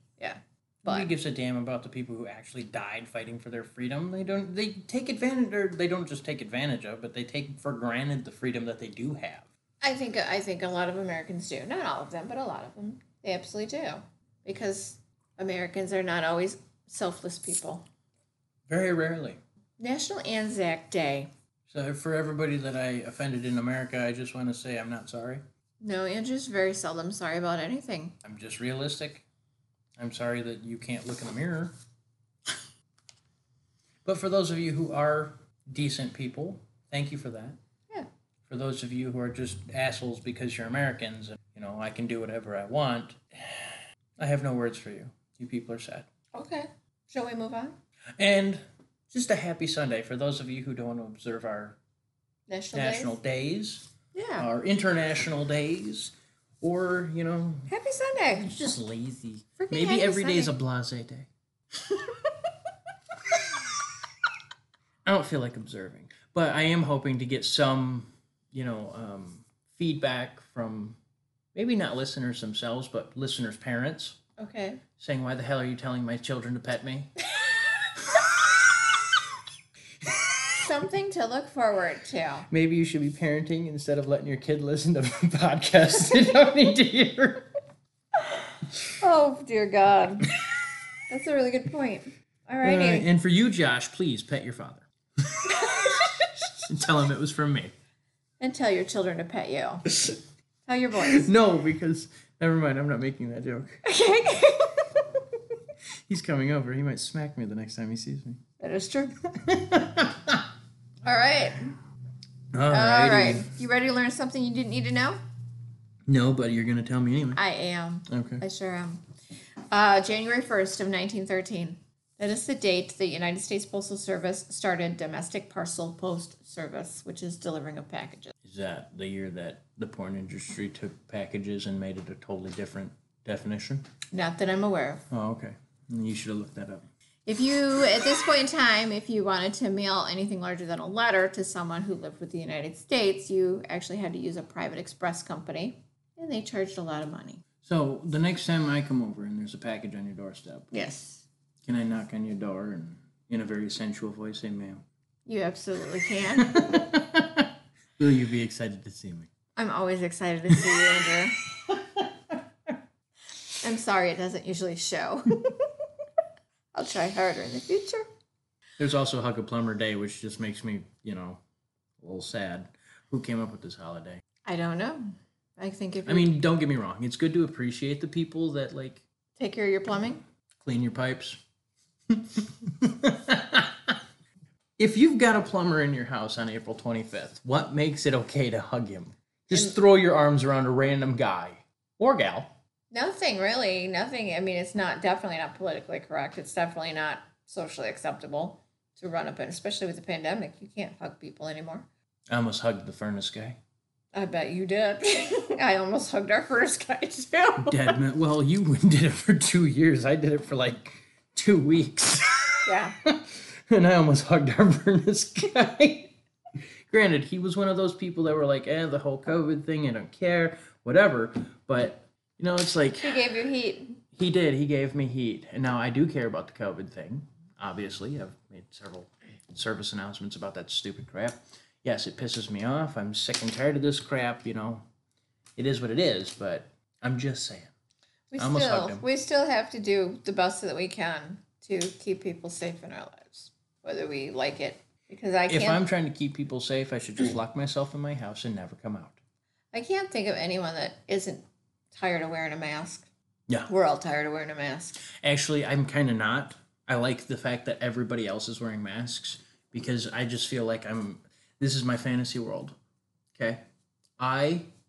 Yeah. Nobody But gives a damn about the people who actually died fighting for their freedom. They don't. They take advantage, or they don't just take advantage of, but they take for granted the freedom that they do have. I think I think a lot of Americans do. Not all of them, but a lot of them. They absolutely do because Americans are not always selfless people. Very rarely. National Anzac Day. So for everybody that I offended in America, I just want to say I'm not sorry. No, Andrew's very seldom sorry about anything. I'm just realistic. I'm sorry that you can't look in the mirror. But for those of you who are decent people, thank you for that. Yeah. For those of you who are just assholes because you're Americans and, you know, I can do whatever I want, I have no words for you. You people are sad. Okay. Shall we move on? And just a happy Sunday for those of you who don't observe our National, national Uh, Days. days, Yeah. our international days, or, you know, Happy Sunday. just lazy. Freaking Maybe happy every day is a Sunday. blase day. I don't feel like observing, but I am hoping to get some, you know, um, feedback from maybe not listeners themselves, but listeners' parents Okay. saying, "Why the hell are you telling my children to pet me?" Something to look forward to. Maybe you should be parenting instead of letting your kid listen to podcasts they don't need to hear. Oh dear God. That's a really good point. All Uh, righty. and for you, Josh, please pet your father and tell him it was from me. and tell your children to pet you. tell your boys. No, because never mind. I'm not making that joke. He's coming over. He might smack me the next time he sees me. that is true. All right. All All right. You ready to learn something you didn't need to know? No, but you're gonna tell me anyway. I am. Okay. I sure am. Uh, January 1st of 1913. That is the date the United States Postal Service started domestic parcel post service, which is delivering of packages. Is that the year that the porn industry took packages and made it a totally different definition? Not that I'm aware of. Oh, okay. You should have looked that up. If you, at this point in time, if you wanted to mail anything larger than a letter to someone who lived with the United States, you actually had to use a private express company, and they charged a lot of money. So the next time I come over and there's a package on your doorstep, Yes, can I knock on your door and, in a very sensual voice, say, "Ma'am, you absolutely can. will you be excited to see me?" I'm always excited to see you, Andrew. I'm sorry it doesn't usually show. I'll try harder in the future. There's also Hug a Plumber Day, which just makes me, you know, a little sad. Who came up with this holiday? I don't know. I think if you I mean, don't get me wrong. It's good to appreciate the people that like take care of your plumbing, clean your pipes. if you've got a plumber in your house on April 25th, what makes it okay to hug him? Just throw your arms around a random guy or gal. nothing really, nothing. I mean, it's not definitely not politically correct. It's definitely not socially acceptable to run up, and especially with the pandemic, you can't hug people anymore. I almost hugged the furnace guy. I bet you did. I almost hugged our first guy too. Dad, man, well, you did it for two years. I did it for like two weeks. Yeah. and I almost hugged our furnace guy. Granted, he was one of those people that were like, eh, the whole COVID thing, I don't care, whatever. But, you know, it's like, He gave you heat. He did. He gave me heat. And now I do care about the COVID thing. Obviously, I've made several service announcements about that stupid crap. Yes, it pisses me off. I'm sick and tired of this crap. You know, it is what it is, but I'm just saying. We I almost still, hugged him. we still have to do the best that we can to keep people safe in our lives, whether we like it. Because I If can't, I'm trying to keep people safe, I should just lock myself in my house and never come out. I can't think of anyone that isn't tired of wearing a mask. Yeah. we're all tired of wearing a mask. Actually, I'm kind of not. I like the fact that everybody else is wearing masks because I just feel like I'm. This is my fantasy world. Okay. I